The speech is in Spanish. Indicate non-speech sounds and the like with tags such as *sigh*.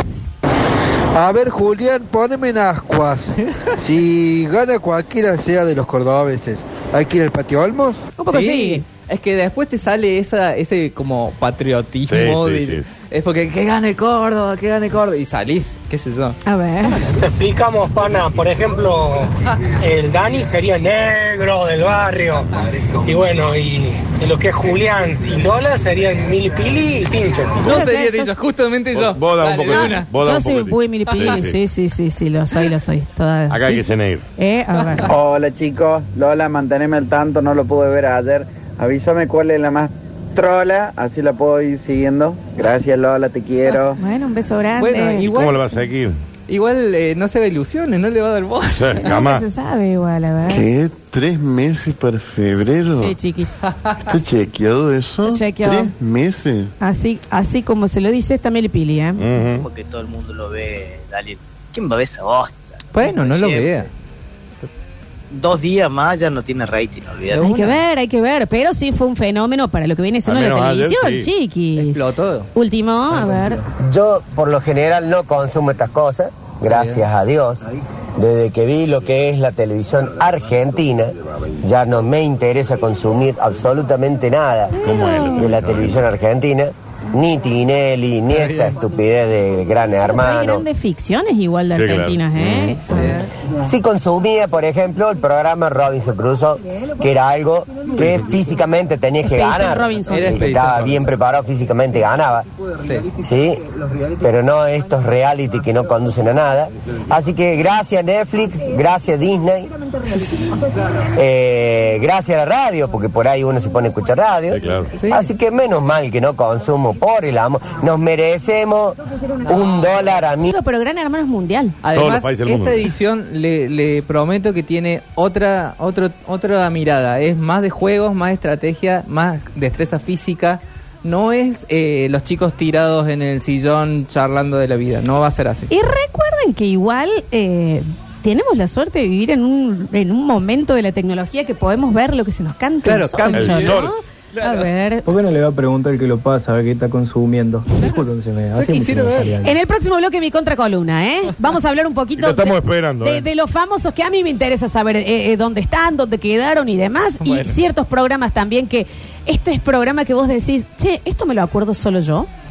A ver, Julián, poneme en ascuas. Si gana cualquiera sea de los cordobeses, ¿hay que ir al patio Olmos? Un poco Sí. sí. Es que después te sale esa, ese como patriotismo. Sí, de- sí, sí. Es porque que gane Córdoba, que gane Córdoba. Y salís, qué sé yo. A ver. Te explicamos, pana. Por ejemplo, el Dani sería negro del barrio. Y bueno, y, y lo que es Julián y Lola serían Milipili y Tincho. Yo sería dicho, justamente yo. vos da un poco de- vos da Yo un soy poco de- muy milipili, Sí, sí, sí, sí, sí, lo soy, lo soy. Toda, Acá hay sí. que ser negro. Eh, a ver. Oh. Hola chicos, Lola, manteneme al tanto, no lo pude ver ayer. Avísame cuál es la más trola, así la puedo ir siguiendo. Gracias Lola, te quiero. Bueno, un beso grande. Eh, Bueno, ¿Y igual- cómo lo vas a seguir? Igual eh, no se ve ilusiones, no le va a dar voz. Sí, jamás. eh, se sabe igual, a ver. ¿Qué? ¿Tres meses para febrero? Sí, chiquis. ¿Está chequeado eso? Está chequeado. ¿Tres meses? *laughs* Así, así como se lo dice esta milipili, ¿eh? Como que todo el mundo lo ve, Dalil. ¿Quién va a ver esa bosta? Bueno, no lo vea. Dos días más ya no tiene rating, olvídate. Hay que ver, hay que ver. Pero sí fue un fenómeno para lo que viene siendo Al la menos ayer, televisión, sí. chiquis. Explotó. Último, a ver. Yo por lo general no consumo estas cosas, gracias a Dios. Desde que vi lo que es la televisión argentina, ya no me interesa consumir absolutamente nada de la televisión argentina. Ni Tinelli, ni esta estupidez de Gran Hay Hermano. grandes ficciones igual de Sí, claro. argentinas, ¿eh? Sí consumía, por ejemplo, el programa Robinson Crusoe, que era algo que físicamente tenías que Expedición ganar. Robinson. Era El que Expedición estaba Robinson. bien preparado físicamente ganaba. Sí, pero no estos reality que no conducen a nada. Así que gracias Netflix, gracias Disney, eh, gracias a la radio, porque por ahí uno se pone a escuchar radio. Así que menos mal que no consumo, por el amor. Nos merecemos un dólar a mí. Chico, pero Gran Hermano es mundial. Además, esta edición le, le prometo que tiene otra, otro, otra mirada. Es más de juegos, más de estrategia, más destreza física. No es eh, los chicos tirados en el sillón charlando de la vida. No va a ser así. Y recuerden que igual eh, tenemos la suerte de vivir en un, en un momento de la tecnología que podemos ver lo que se nos canta. Claro, el cambia soncho, el ¿no? soncho. A ver. ¿Por qué no le va a preguntar el que lo pasa, a ver qué está consumiendo? Discúlpense, me hace mucho que no salía. En el próximo bloque mi contracolumna, ¿eh? *laughs* Vamos a hablar un poquito Lo estamos de, esperando, de- eh. de los famosos que a mí me interesa saber eh, eh, dónde están, dónde quedaron y demás. Y Bueno. ciertos programas también que... Este es programa que vos decís, che, ¿esto me lo acuerdo solo yo?